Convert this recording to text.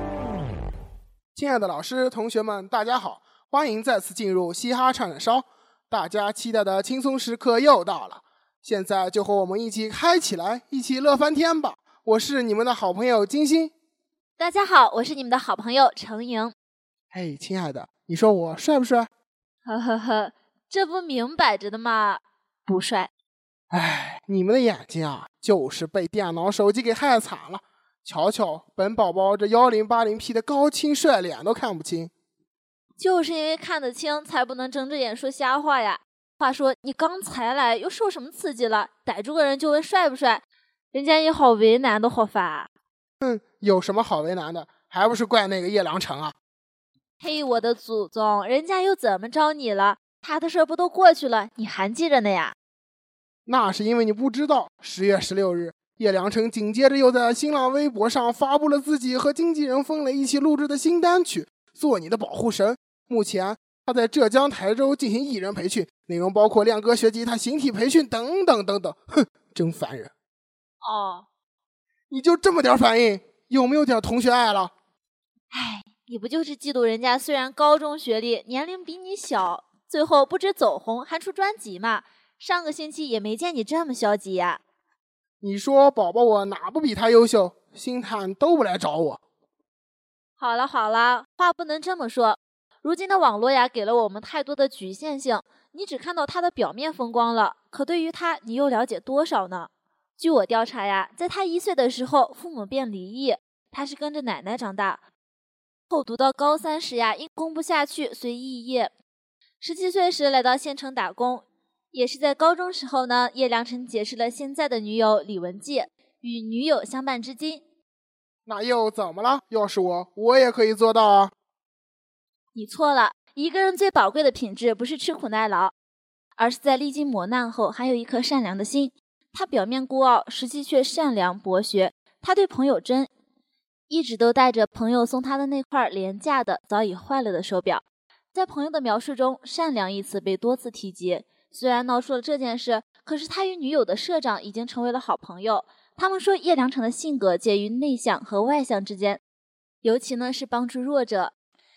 亲爱的老师、同学们，大家好，欢迎再次进入嘻哈唱点烧。大家期待的轻松时刻又到了。现在就和我们一起嗨起来，一起乐翻天吧！我是你们的好朋友金星。大家好，我是你们的好朋友程莹。嘿，亲爱的，你说我帅不帅？呵呵呵，这不明摆着的吗？不帅。哎，你们的眼睛啊，就是被电脑、手机给害惨了。瞧瞧本宝宝这幺零八零 P 的高清帅脸都看不清，就是因为看得清，才不能睁着眼说瞎话呀。话说你刚才来，又受什么刺激了？逮住个人就问帅不帅，人家也好为难的好法。哼，有什么好为难的？还不是怪那个叶良辰啊！嘿，我的祖宗，人家又怎么着你了？他的事儿不都过去了，你还记着呢呀？那是因为你不知道，十月十六日。叶良辰紧接着又在新浪微博上发布了自己和经纪人风雷一起录制的新单曲《做你的保护神》。目前他在浙江台州进行艺人培训，内容包括亮哥学吉他、形体培训等等等等。哼，真烦人！哦，你就这么点反应，有没有点同学爱了？哎，你不就是嫉妒人家虽然高中学历，年龄比你小，最后不止走红，还出专辑吗？上个星期也没见你这么消极呀。你说宝宝我哪不比他优秀？星探都不来找我。好了好了，话不能这么说。如今的网络呀，给了我们太多的局限性，你只看到他的表面风光了，可对于他，你又了解多少呢？据我调查呀，在他一岁的时候，父母便离异，他是跟着奶奶长大。后读到高三时呀，因供不下去，遂肄业。十七岁时来到县城打工。也是在高中时候呢，叶良辰结识了现在的女友李文季，与女友相伴至今。那又怎么了？要是我，我也可以做到啊。你错了，一个人最宝贵的品质不是吃苦耐劳，而是在历经磨难后还有一颗善良的心。他表面孤傲，实际却善良博学。他对朋友真，一直都带着朋友送他的那块廉价的、早已坏了的手表。在朋友的描述中，“善良”一词被多次提及。虽然闹出了这件事，可是他与女友的社长已经成为了好朋友。他们说叶良辰的性格介于内向和外向之间，尤其呢是帮助弱者，